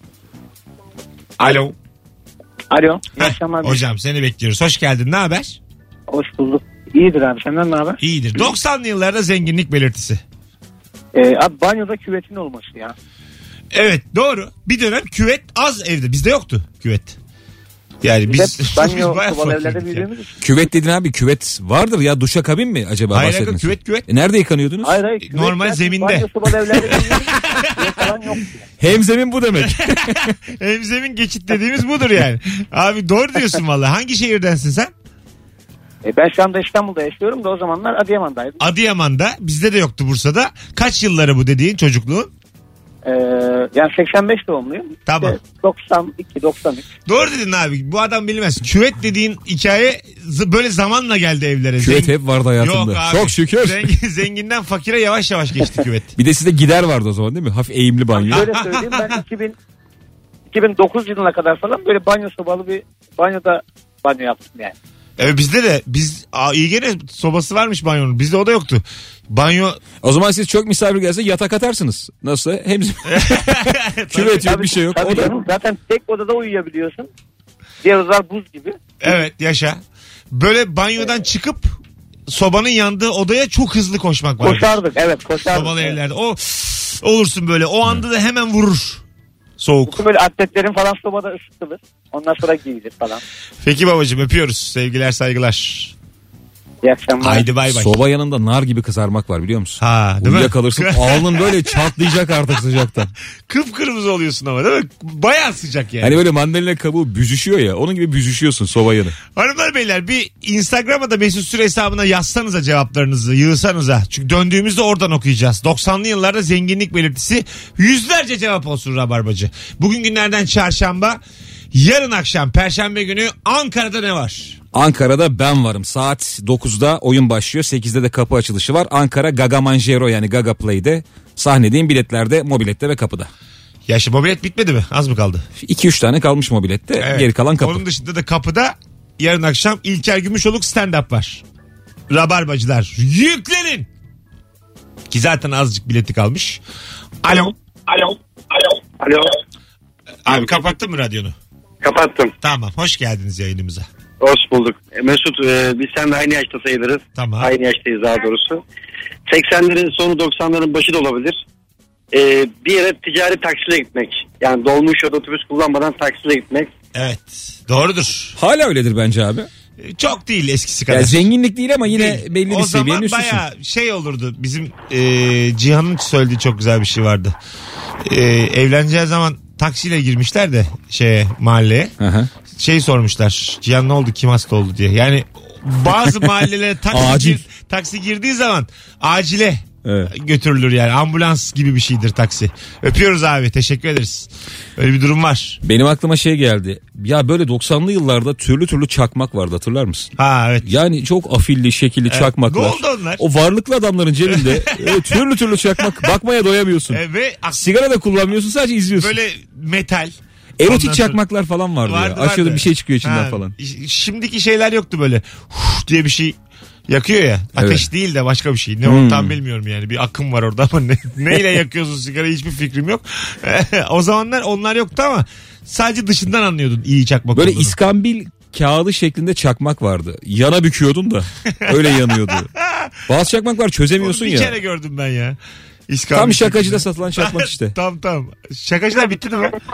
Alo. Alo. Heh, İyi akşamlar. Hocam seni bekliyoruz. Hoş geldin. Ne haber? Hoş bulduk. İyidir abi. Senden ne haber? İyidir. 90'lı yıllarda zenginlik belirtisi. Ee, abi banyoda küvetin olması ya. Evet doğru. Bir dönem küvet az evde. Bizde yoktu küvet. Yani Biz, biz, hep banyo bayağı kovalı evlerde fakirdik ya. büyüdüğümüz için. Küvet dedin abi küvet vardır ya duşa kabin mi acaba Hayır bahsettiğiniz? hayır, küvet küvet. E, nerede yıkanıyordunuz? Hayır hayır. küvet Normal ya, zeminde. Banyo kovalı evlerde büyüdüğümüz için küvet falan yoktu. ya. Hemzemin bu demek. Emzemin geçit dediğimiz budur yani. Abi doğru diyorsun valla. Hangi şehirdensin sen? E, ben şu anda İstanbul'da yaşıyorum da o zamanlar Adıyaman'daydım. Adıyaman'da. Bizde de yoktu Bursa'da. Kaç yılları bu dediğin çocukluğun? Ee, yani 85 doğumluyum. Tamam. İşte 92, 93. Doğru dedin abi. Bu adam bilmez. Küvet dediğin hikaye z- böyle zamanla geldi evlere. küvet Zengin- hep vardı hayatımda. Yok abi. Çok şükür. Zengin- zenginden fakire yavaş yavaş geçti küvet. Bir de sizde gider vardı o zaman değil mi? Hafif eğimli banyo. Şöyle söyleyeyim ben 2000, 2009 yılına kadar falan böyle banyo sobalı bir banyoda banyo yaptım yani. Evet E, bizde de biz aa, iyi gene sobası varmış banyonun. Bizde o da yoktu. Banyo o zaman siz çok misafir gelse yatak atarsınız. Nasıl? Hemzem. küvet yok Tabii- bir şey yok. tabii O da- canım, Zaten tek odada uyuyabiliyorsun. Diğer odalar buz gibi. evet yaşa. Böyle banyodan çıkıp sobanın yandığı odaya çok hızlı koşmak var. Koşardık evet koşardık. Sobalı Evet. evlerde. O olursun böyle. O anda da hemen vurur. Soğuk. Bütün böyle atletlerin falan sobada ısıtılır. Ondan sonra giyilir falan. Peki babacığım öpüyoruz. Sevgiler saygılar. İyi akşamlar. Haydi bay bay. Soba yanında nar gibi kızarmak var biliyor musun? Ha, değil mi? Uyuyakalırsın alnın böyle çatlayacak artık sıcaktan. Kıpkırmızı oluyorsun ama değil mi? Baya sıcak yani. Hani böyle mandalina kabuğu büzüşüyor ya onun gibi büzüşüyorsun soba yanı. Hanımlar beyler bir Instagram'a da Mesut Süre hesabına yazsanıza cevaplarınızı yığsanıza. Çünkü döndüğümüzde oradan okuyacağız. 90'lı yıllarda zenginlik belirtisi yüzlerce cevap olsun Rabarbacı. Bugün günlerden çarşamba yarın akşam perşembe günü Ankara'da ne var? Ankara'da ben varım. Saat 9'da oyun başlıyor. 8'de de kapı açılışı var. Ankara Gaga Manjero yani Gaga Play'de. Sahnedeyim biletlerde, mobilette ve kapıda. Yaşı mobilet bitmedi mi? Az mı kaldı? 2-3 tane kalmış mobilette. Geri kalan kapı. Onun dışında da kapıda yarın akşam İlker Gümüşoluk stand-up var. Rabarbacılar yüklenin. Ki zaten azıcık bileti kalmış. Alo. Alo. Alo. Alo. Abi kapattın mı radyonu? Kapattım. Tamam hoş geldiniz yayınımıza. Hoş bulduk. E, Mesut e, biz seninle aynı yaşta sayılırız. Tamam. Aynı yaştayız daha doğrusu. 80'lerin sonu 90'ların başı da olabilir. E, bir yere ticari taksiyle gitmek. Yani dolmuş ya da otobüs kullanmadan taksiyle gitmek. Evet doğrudur. Hala öyledir bence abi. Ee, Çok değil eskisi kadar. Ya zenginlik değil ama yine Değil. belli bir o seviyenin zaman üstüsün. baya şey olurdu bizim e, Cihan'ın söylediği çok güzel bir şey vardı. E, evleneceği zaman taksiyle girmişler de şeye mahalleye. Aha. şey sormuşlar. Cihan ne oldu kim hasta oldu diye. Yani bazı mahallelere taksi, Acil. gir- taksi girdiği zaman acile Evet. götürülür yani. Ambulans gibi bir şeydir taksi. Öpüyoruz abi teşekkür ederiz. Öyle bir durum var. Benim aklıma şey geldi. Ya böyle 90'lı yıllarda türlü türlü çakmak vardı hatırlar mısın? Ha evet. Yani çok afilli şekilli çakmaklar. Ne oldu onlar? O varlıklı adamların cebinde e, türlü türlü çakmak bakmaya doyamıyorsun. E, ve ak- Sigara da kullanmıyorsun sadece izliyorsun. böyle metal. Ondan Erotik sonra- çakmaklar falan vardı, Vardı, ya. Açıyordu vardı. bir şey çıkıyor içinden Ha, falan. ş- Şimdiki şeyler yoktu böyle. Huf diye bir şey yakıyor ya. Ateş Evet. değil de başka bir şey. Ne Hmm. o tam bilmiyorum yani. Bir akım var orada ama ne, neyle yakıyorsun sigarayı hiçbir fikrim yok. o zamanlar onlar yoktu ama sadece dışından anlıyordun iyi çakmak Böyle olduğunu. iskambil kağıdı şeklinde çakmak vardı. Yana büküyordun da öyle yanıyordu. Bazı çakmaklar çözemiyorsun Onu bir ya. kere gördüm ben ya. İskambil Tam şakacıda şeklinde. satılan çakmak işte. tam tam. Şakacılar bitti değil mi?